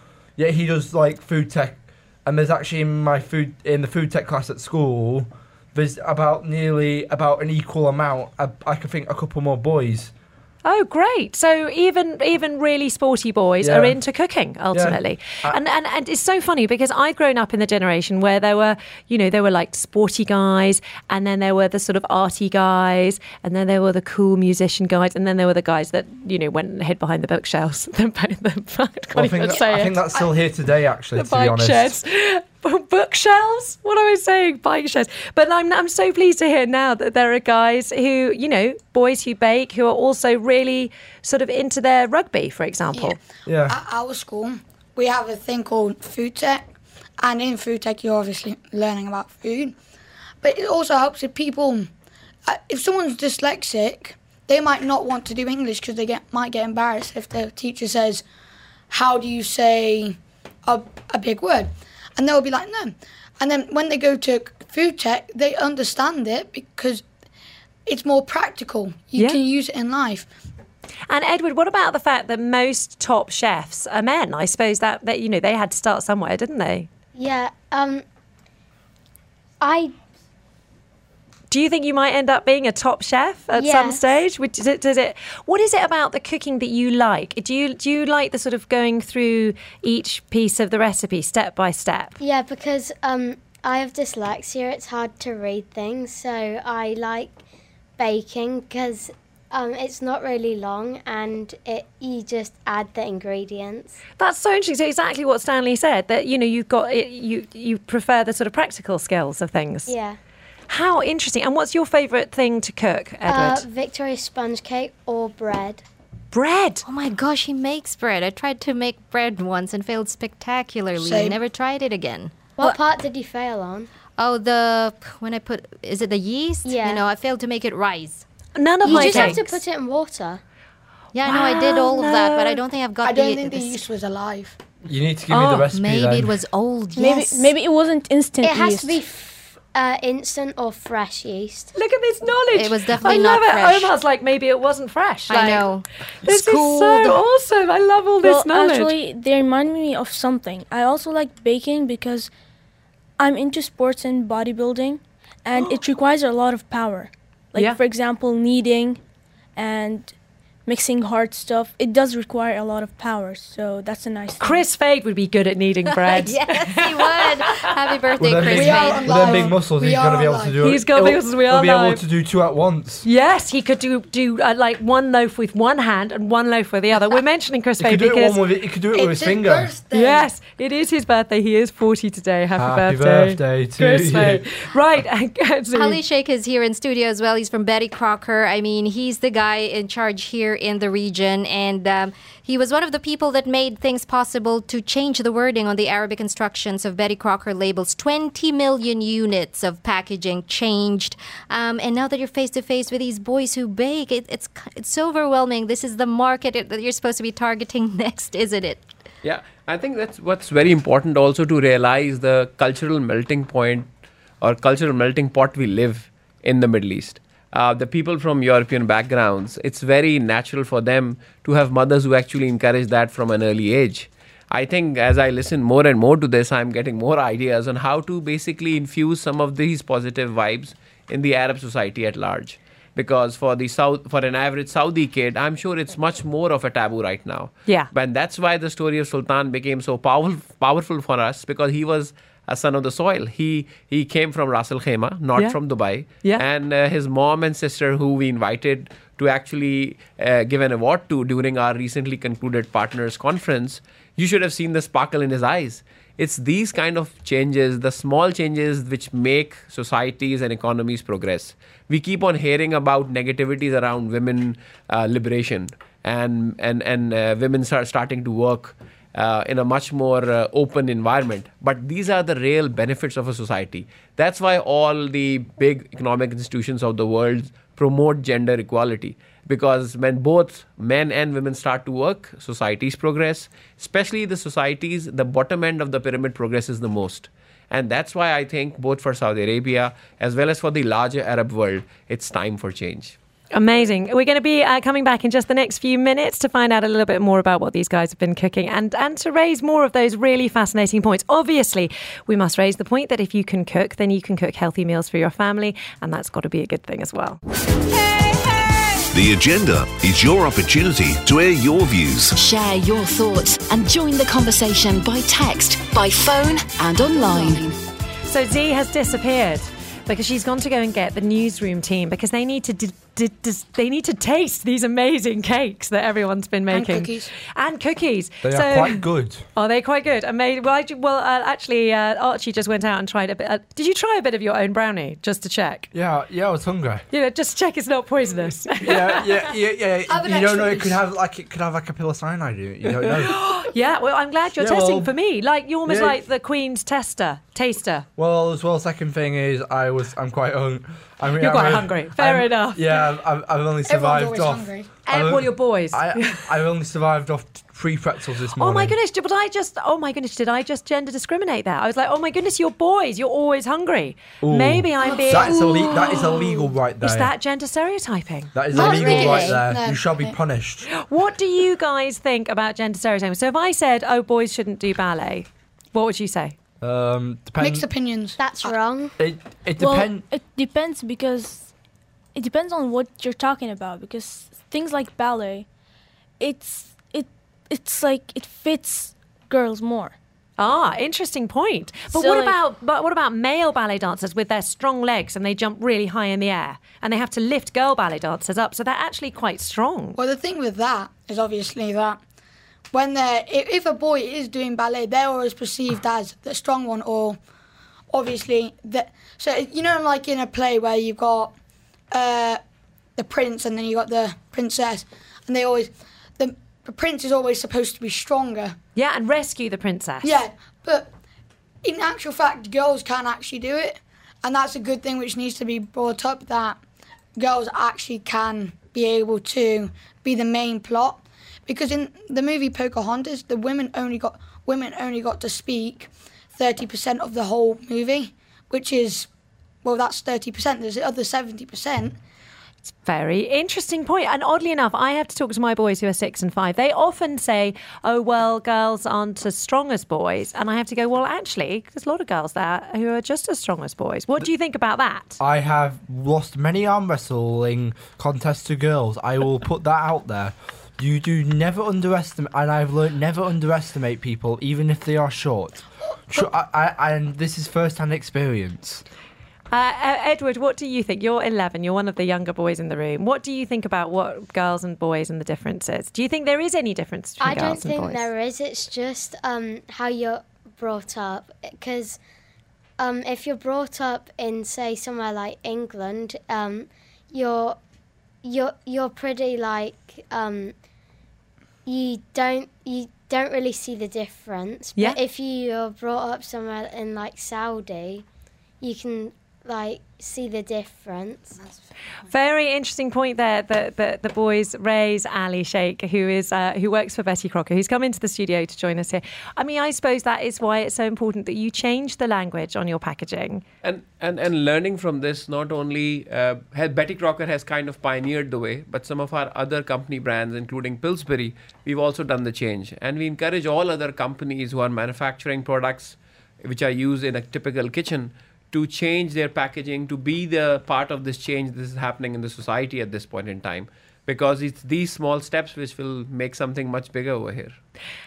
Yet he does like food tech, and there's actually in my food in the food tech class at school there's about nearly about an equal amount. I, I could think a couple more boys. Oh, great! So even even really sporty boys Yeah. are into cooking ultimately, Uh, and, and and it's so funny because I'd grown up in the generation where there were you know there were like sporty guys, and then there were the sort of arty guys, and then there were the cool musician guys, and then there were the guys that you know went and hid behind the bookshelves. I Well, I, think that- I think that's still here today, actually. the to be bike honest. sheds. Bookshelves? What am I saying? Bike sheds. But I'm, I'm so pleased to hear now that there are guys who, you know, boys who bake who are also really sort of into their rugby, for example. Yeah. At our school, we have a thing called food tech, and in food tech, you're obviously learning about food, but it also helps if people, uh, if someone's dyslexic, they might not want to do English because they get might get embarrassed if the teacher says, "How do you say a, a big word?" And they'll be like, "No," and then when they go to food tech, they understand it because it's more practical. You Yeah. can use it in life. And Edward, what about the fact that most top chefs are men? I suppose that, that you know, they had to start somewhere, didn't they? Yeah. Um. I Do you think you might end up being a top chef at some stage? Does it, does it? What is it about the cooking that you like? Do you do you like the sort of going through each piece of the recipe step by step? yeah because um I have dyslexia. It's hard to read things, so I like baking because um it's not really long and it you just add the ingredients. That's so interesting. So exactly what Stanley said that you know you've got it, you you prefer the sort of practical skills of things. Yeah. How interesting. And what's your favourite thing to cook, Uh, Edward? Victoria sponge cake or bread. Bread. Oh my gosh, he makes bread. I tried to make bread once and failed spectacularly. Same. Never tried it again. What part did you fail on? Oh, the when I put is it the yeast? Yeah. You know, I failed to make it rise. None of You my You just cakes. have to put it in water. Yeah, no, I did Wow, all of that, but I don't think I've got the I don't the. think the the- yeast was alive. You need to give me Oh, the recipe maybe then. it was old. Maybe yes. maybe it wasn't instant It has to be f- uh, instant or fresh yeast. Look at this knowledge. It was definitely I love not it. Omar's like maybe it wasn't fresh. I know. This is Schooled. so awesome. I love all this well, knowledge. actually, they remind me of something. I also like baking because I'm into sports and bodybuilding, and it requires a lot of power. Like Yeah. for example, kneading and mixing hard stuff. It does require a lot of power, so that's a nice. thing. Chris Fade would be good at kneading bread. yes, he would. Happy birthday, With Chris. big- We are Fade. on With them big live. muscles, We he's are going to be able on to live. do it. He's gonna be He'll- able to- we are He'll be able to do two at once. Yes, he could do do uh, like one loaf with one hand and one loaf with the other. We're mentioning Chris He Fade could do it because one with he could do it with his his finger. birthday. yes, it is his birthday. He is forty today. Happy, Happy birthday, birthday to Chris you. Fade. Right, so- Ali Sheikh is here in studio as well. He's from Betty Crocker. I mean, he's the guy in charge here in the region, and um, he was one of the people that made things possible to change the wording on the Arabic instructions of Betty Crocker labels. 20 million units of packaging changed, um, and now that you're face to face with these boys who bake, it, it's it's overwhelming. This is the market that you're supposed to be targeting next, isn't it? Yeah, I think that's what's very important also to realize the cultural melting point or cultural melting pot we live in the Middle East. Uh, the people from European backgrounds, it's very natural for them to have mothers who actually encourage that from an early age. I think as I listen more and more to this, I'm getting more ideas on how to basically infuse some of these positive vibes in the Arab society at large because for the south for an average saudi kid i'm sure it's much more of a taboo right now Yeah. and that's why the story of sultan became so powerful powerful for us because he was a son of the soil he he came from ras al khaimah not Yeah. from dubai Yeah. and uh, his mom and sister who we invited to actually uh, give an award to during our recently concluded partners conference you should have seen the sparkle in his eyes it's these kind of changes the small changes which make societies and economies progress we keep on hearing about negativities around women uh, liberation and and and uh, women start starting to work uh, in a much more uh, open environment. But these are the real benefits of a society. That's why all the big economic institutions of the world promote gender equality. Because when both men and women start to work, societies progress. Especially the societies, the bottom end of the pyramid progresses the most. And that's why I think both for Saudi Arabia as well as for the larger Arab world, it's time for change. Amazing. We're going to be uh, coming back in just the next few minutes to find out a little bit more about what these guys have been cooking and, and to raise more of those really fascinating points. Obviously, we must raise the point that if you can cook, then you can cook healthy meals for your family, and that's got to be a good thing as well. The agenda is your opportunity to air your views. Share your thoughts and join the conversation by text, by phone, and online. So Z has disappeared because she's gone to go and get the newsroom team because they need to d- d- dis- they need to taste these amazing cakes that everyone's been making And cookies. and cookies. They so, are quite good. Are they quite good? Amazing. Well, I, ju- well uh, actually, uh, Archie just went out and tried a bit. Uh, did you try a bit of your own brownie just to check? Yeah, yeah, I was hungry. You know, just check it's not poisonous. Yeah, yeah, yeah, yeah. You don't know it could have like it could have like a pill of cyanide in. You don't know. yeah. Well, I'm glad you're Yeah, testing well, for me. Like you're almost yeah. like the Queen's tester, taster. well, as well, second thing is I was I'm quite hung. I mean, You're I'm quite hungry. Fair I'm- enough. Yeah, I've, I've only survived always off. hungry. And I've- well, your boys. I I've only survived off t- three pretzels this morning. Oh morning. my goodness! But I just, oh my goodness, did I just gender discriminate there? I was like, oh my goodness, you're boys. You're always hungry. Ooh. Maybe I'm being. That's ille- that is illegal right there. Is that gender stereotyping? that is Not illegal really. right there. No. You shall be punished. What do you guys think about gender stereotyping? So if I said, oh, boys shouldn't do ballet, what would you say? Um, depend- Mixed opinions. That's wrong. It it Well, depends. it depends because it depends on what you're talking about. Because things like ballet, it's it it's like it fits girls more. Ah, interesting point. But So, what like- about but what about male ballet dancers with their strong legs and they jump really high in the air and they have to lift girl ballet dancers up, so they're actually quite strong. Well, the thing with that is obviously that when they're if, if a boy is doing ballet, they're always perceived as the strong one, or obviously that. So you know, like in a play where you've got uh, the prince and then you've got the princess, and they always the, the prince is always supposed to be stronger. Yeah, and rescue the princess. Yeah, but in actual fact, girls can actually do it, and that's a good thing which needs to be brought up that girls actually can be able to be the main plot. Because in the movie Pocahontas, the women only got women only got to speak thirty percent of the whole movie, which is well, that's thirty percent. There's the other seventy percent. Very interesting point. And oddly enough, I have to talk to my boys who are six and five. They often say, oh, well, girls aren't as strong as boys. And I have to go, well, actually, there's a lot of girls there who are just as strong as boys. What do you think about that? I have lost many arm wrestling contests to girls. I will put that out there. You do never underestimate, and I've learned never underestimate people, even if they are short. I, I, and this is first-hand experience. Uh, Edward, what do you think? You're 11. You're one of the younger boys in the room. What do you think about what girls and boys and the differences? Do you think there is any difference between I don't think there is. It's just um, how you're brought up. Because um, if you're brought up in, say, somewhere like England, um, you're you're you're pretty like um, you don't you don't really see the difference. Yeah. But if you're brought up somewhere in like Saudi, you can like see the difference. Very interesting point there that the, the boys raise Ali Sheikh, who is uh, who works for Betty Crocker, who's come into the studio to join us here. I mean, I suppose that is why it's so important that you change the language on your packaging. And, and and learning from this, not only uh, has Betty Crocker has kind of pioneered the way, but some of our other company brands, including Pillsbury, we've also done the change. And we encourage all other companies who are manufacturing products which are used in a typical kitchen to change their packaging to be the part of this change this is happening in the society at this point in time because it's these small steps which will make something much bigger over here